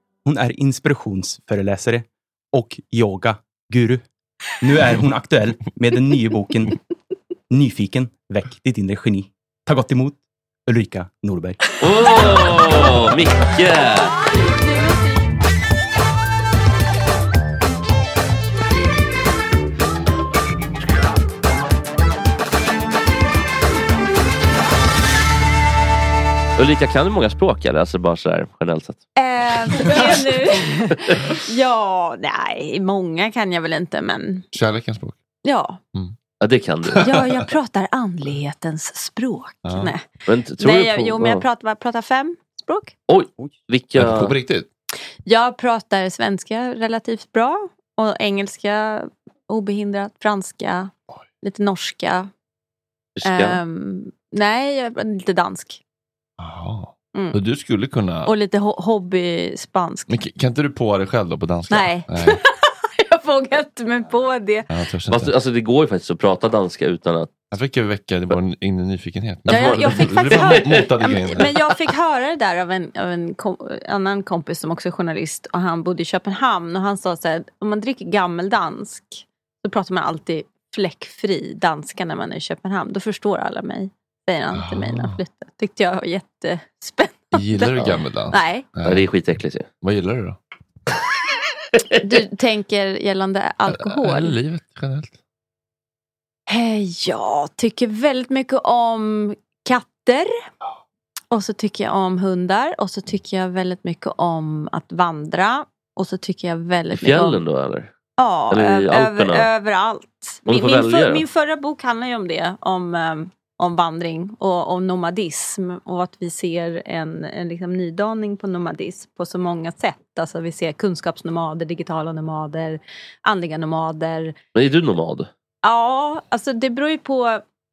Hon är inspirationsföreläsare och yoga guru. Nu är hon aktuell med den nya boken Nyfiken, väck ditt inre geni. Ta gott emot Ulrika Norberg. Åh, Micke! Ulrika, kan du många språk eller? Alltså bara sådär generellt sett. nu? Eh, ja, nej, många kan jag väl inte men Kärlekens språk. ja. Ja, det kan du. Ja, jag pratar andlighetens språk. Ja. Nej, Men t- tror nej du jag, på... jo, men jag ja. pratar, vad- pratar fem språk. Oj, vilka... På riktigt? Jag pratar svenska relativt bra och engelska obehindrat, franska, lite norska. Tyska? Ehm, nej, jag är lite dansk. Mm. Så du skulle kunna... Och lite ho- hobby-spansk. Men k- kan inte du på dig själv då på danska? Nej. jag vågar inte mig på det. Fast, alltså, det går ju faktiskt att prata danska utan att... Jag fick ju väcka det var en nyfikenhet. Ja, jag, jag fick faktiskt höra, Motade men, men jag fick höra det där av en, av en kom, annan kompis som också är journalist och han bodde i Köpenhamn och han sa så här, om man dricker gammeldansk så pratar man alltid fläckfri danska när man är i Köpenhamn. Då förstår alla mig, säger han till mig när han flyttade. Tyckte jag var jättespännande. Ah. Gillar du gammeldans? Nej. Ja, det är skitäckligt ju. Vad gillar du då? Du tänker gällande Eller alkohol? livet generellt. Eh, Jag tycker väldigt mycket om katter. Och så tycker jag om hundar. Och så tycker jag väldigt mycket om att vandra. Och så tycker jag I väldigt mycket fjällen om... då eller? Ja, Eller i ö- över, Alperna? överallt. Om du Min, får min, välja för, då? min förra bok handlar ju om det. Om, ehm, om vandring och om nomadism. Och att vi ser en, en liksom nydaning på nomadism på så många sätt. Alltså vi ser kunskapsnomader, digitala nomader, andliga nomader. Men är du nomad? Ja, alltså det beror ju på